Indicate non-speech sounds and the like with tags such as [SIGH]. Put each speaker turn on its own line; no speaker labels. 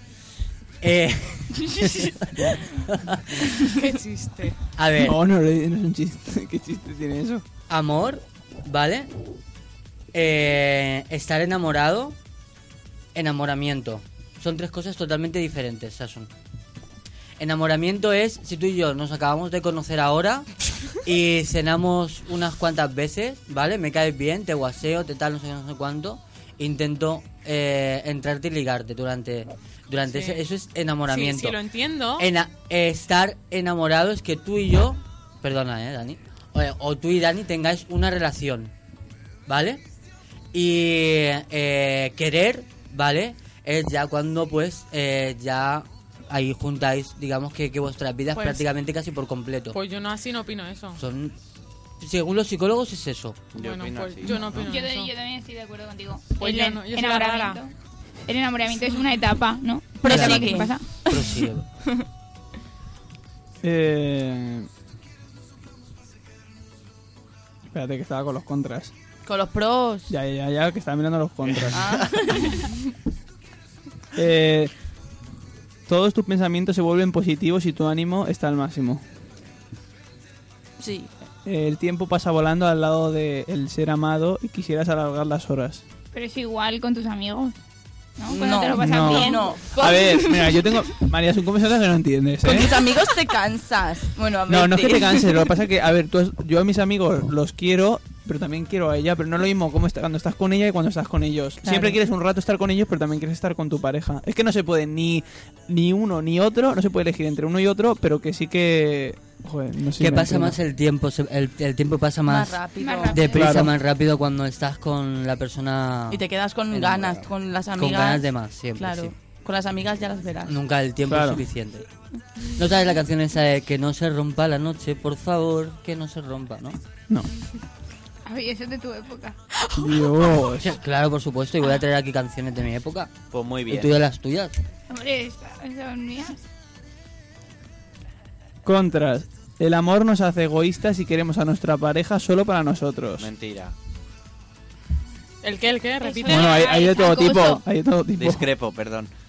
Eh,
Qué chiste.
[LAUGHS] a ver,
No, no, no es un chiste. [LAUGHS] ¿Qué chiste tiene eso?
amor, ¿vale? Eh, estar enamorado, enamoramiento. Son tres cosas totalmente diferentes, Sasun. Enamoramiento es si tú y yo nos acabamos de conocer ahora y cenamos unas cuantas veces, ¿vale? Me caes bien, te guaseo, te tal, no sé, qué, no sé cuánto. Intento eh, entrarte y ligarte durante, durante
Sí.
ese- eso es
Sí,
[LAUGHS] enamoramiento.
sí, lo entiendo.
Ena- estar enamorado es que tú y yo, perdona, eh, Dani, o, o tú y Dani tengáis una relación, ¿vale? Y eh, querer, ¿vale? Es ya cuando, pues, eh, ya ahí juntáis, digamos que, que vuestras vidas
Pues-
prácticamente casi por completo.
Pues yo no así no opino eso.
Son, según los psicólogos es eso.
Yo
bueno,
opino
pues
así,
yo no
¿no?
opino
Yo,
eso.
te- yo también estoy de acuerdo contigo.
Pues
el
yo no, yo soy la
enamoramiento. El enamoramiento es una etapa, ¿no?
Pero
Etapa
sí
que
que-
pasa.
Pero sí, eh,
Eh... Espérate, que estaba con los contras.
Con los pros.
Ya, ya, ya, que estaba mirando los contras.
Ah,
[LAUGHS] Eh, todos tus pensamientos se vuelven positivos y tu ánimo está al máximo.
sí.
El tiempo pasa volando al lado del ser amado y quisieras alargar las horas.
Pero es igual con tus amigos. Pues ¿No? Cuando te lo pasas
no.
bien.
No.
A ver, mira, yo tengo... María, es un comentario que no entiendes,
Con
¿eh?
tus amigos te cansas. Bueno, a ver.
No, no es que
sí.
te canses, lo que pasa es que, a ver, tú has- yo a mis amigos los quiero, pero también quiero a ella, pero no es lo mismo como está, cuando estás con ella y cuando estás con ellos. Siempre quieres un rato estar con ellos, pero también quieres estar con tu pareja. Es que no se puede ni, ni uno ni otro, no se puede elegir entre uno y otro, pero que sí que... Joder, no sé si
que
me
pasa
entiendo.
más el tiempo, se- el, el tiempo pasa
Más
más,
rápido.
Más rápido.
deprisa,
Claro.
más rápido cuando estás con la persona
Y te quedas con
Enamorado.
ganas, con las amigas.
con ganas de más, siempre.
Claro.
sí.
Con las amigas ya las verás.
Nunca el tiempo
Claro.
es suficiente. ¿No sabes la canción esa de que no se rompa la noche? Por favor, que no se rompa, ¿no?
No.
Ay, eso es de tu época.
O
Dios.
sea, claro, por supuesto, y voy a traer aquí canciones de mi época.
Pues muy
Y
bien.
tú de las tuyas.
Hombre, estas son mías.
Contras. El amor nos hace egoístas y queremos a nuestra pareja solo para nosotros.
Mentira.
¿El qué, el qué? Repite.
Bueno, hay, hay de todo
Acoso.
tipo. Hay de todo [LAUGHS] tipo.
Discrepo, perdón.